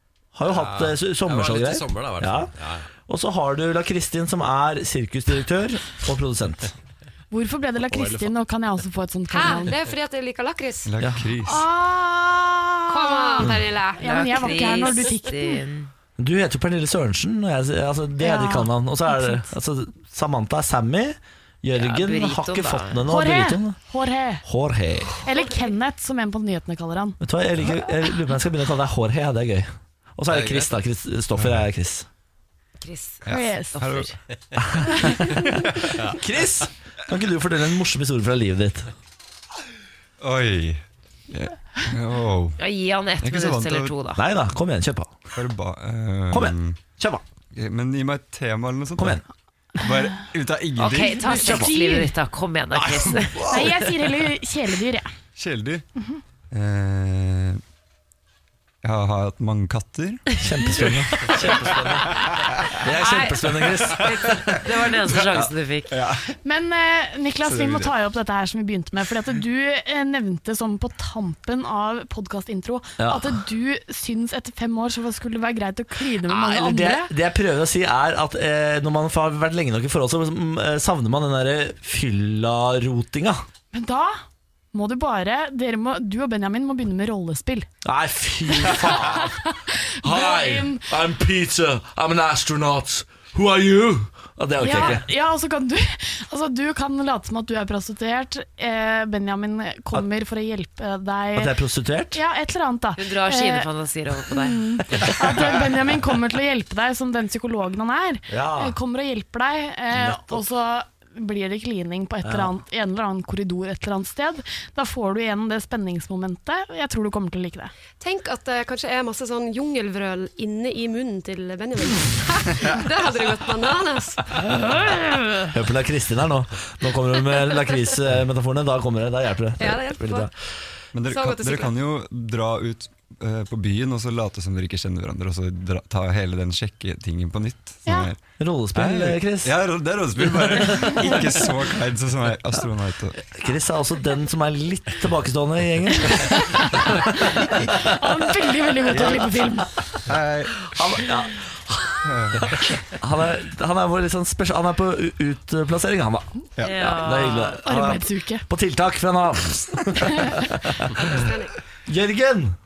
Har jo Ja. hatt eh, Det s- var litt i sommershowgreier. sommer, da, i hvert Ja. fall. Ja, ja. Og så har du La Kristin, som er sirkusdirektør og produsent. Hvorfor ble det La Og elefant. Kristin, og kan jeg også få et sånt Hæ? kallenavn? Det er fordi at jeg liker lakris. Lakris. Ah! Kom an, Pernille. Ja, men jeg var ikke her når du fikk den. Du heter jo Pernille Sørensen, og jeg, altså, det er Ja, ditt kallenavn. Og så er det altså, Samantha er Sammy. Jørgen Ja, har Burrito, ikke da. fått noe Jorge. burritoen. Jorge. Jorge. Eller Kenneth, som en på nyhetene kaller han. Vet du hva, jeg, liker, jeg lurer på om jeg skal begynne å kalle deg Jorge, ja, det er gøy. Og så er det Chris, da. Kristoffer er Chris. Chris. Yes. Stoffer. Ja. Chris, kan ikke du fortelle en morsom historie fra livet ditt? Oi. Oh. Ja, gi han ett Jeg er ikke så minutt vant til eller å- to, da. Nei da, kom igjen, kjøp på. Kom igjen, kjøp på. eh, Men gi meg et tema eller noe sånt. Kom igjen. Bare ut av Ok, ingenting. ta Kjøp på. sexlivet ditt, da. Kom igjen, da, Chris. Nei, jeg sier heller kjæledyr, jeg. Kjæledyr. Eh, jeg har hatt mange katter. Kjempespennende. Det er kjempespennende, Chris. Det var den eneste sjansen du fikk. Men eh, Niklas, Så vi det må vil ta opp dette her som vi begynte med. Fordi at du eh, nevnte sånn på tampen av podkastintro Ja. at du syns etter fem år så skulle det være greit å kline med mange Eller det, andre. det jeg prøver å si er at eh, når man har vært lenge nok i forhold, så mm, eh, savner man den derre fyllarotinga. Men da må du bare dere må, Du og Benjamin må begynne med rollespill. Nei, fy faen. Gå inn. I'm Peter. I'm an astronaut. Who are you? Ja, det orker jeg ja, ikke. ja, og så kan du altså, Du kan late som at du er prostituert. Eh, Benjamin kommer for å hjelpe deg. At jeg er prostituert? Ja, et eller annet, da. Eh, Hun drar sine fantasier over på deg. At Benjamin kommer til å hjelpe deg som den psykologen han er. Ja. Eh, Kommer og hjelper deg, eh, Nettopp. og så blir det klining på et eller Ja. annet, i en eller annen korridor et eller annet sted. Da får du igjen det spenningsmomentet. Jeg tror du kommer til å like det. Tenk at det kanskje er masse sånn jungelvrøl inne i munnen til Benjamin. det hadde det gått bananas. Hør på La Kristin her nå. Nå kommer hun med lakrismetaforene. Da kommer det, da hjelper det. Ja, det hjelper Veldig bra. Men dere Så kan, godt å dere sykle. kan jo dra ut eh, på byen og så late som dere ikke kjenner hverandre, og så dra, ta hele den sjekketingen på nytt. Ja. Rollespill, Hei. eh, Chris. Ja, ro- det er rollespill, bare ikke så kleint sånn som jeg er astronaut. Og. Chris er også den som er litt tilbakestående i gjengen. Han er veldig, veldig god til å klippe film. Han, ja. han, er, han er vår litt sånn spesial Han er på u- utplassering, han da. Ja. det er hyggelig. Han er Arbeidsuke. På tiltak fra Nav. Jørgen,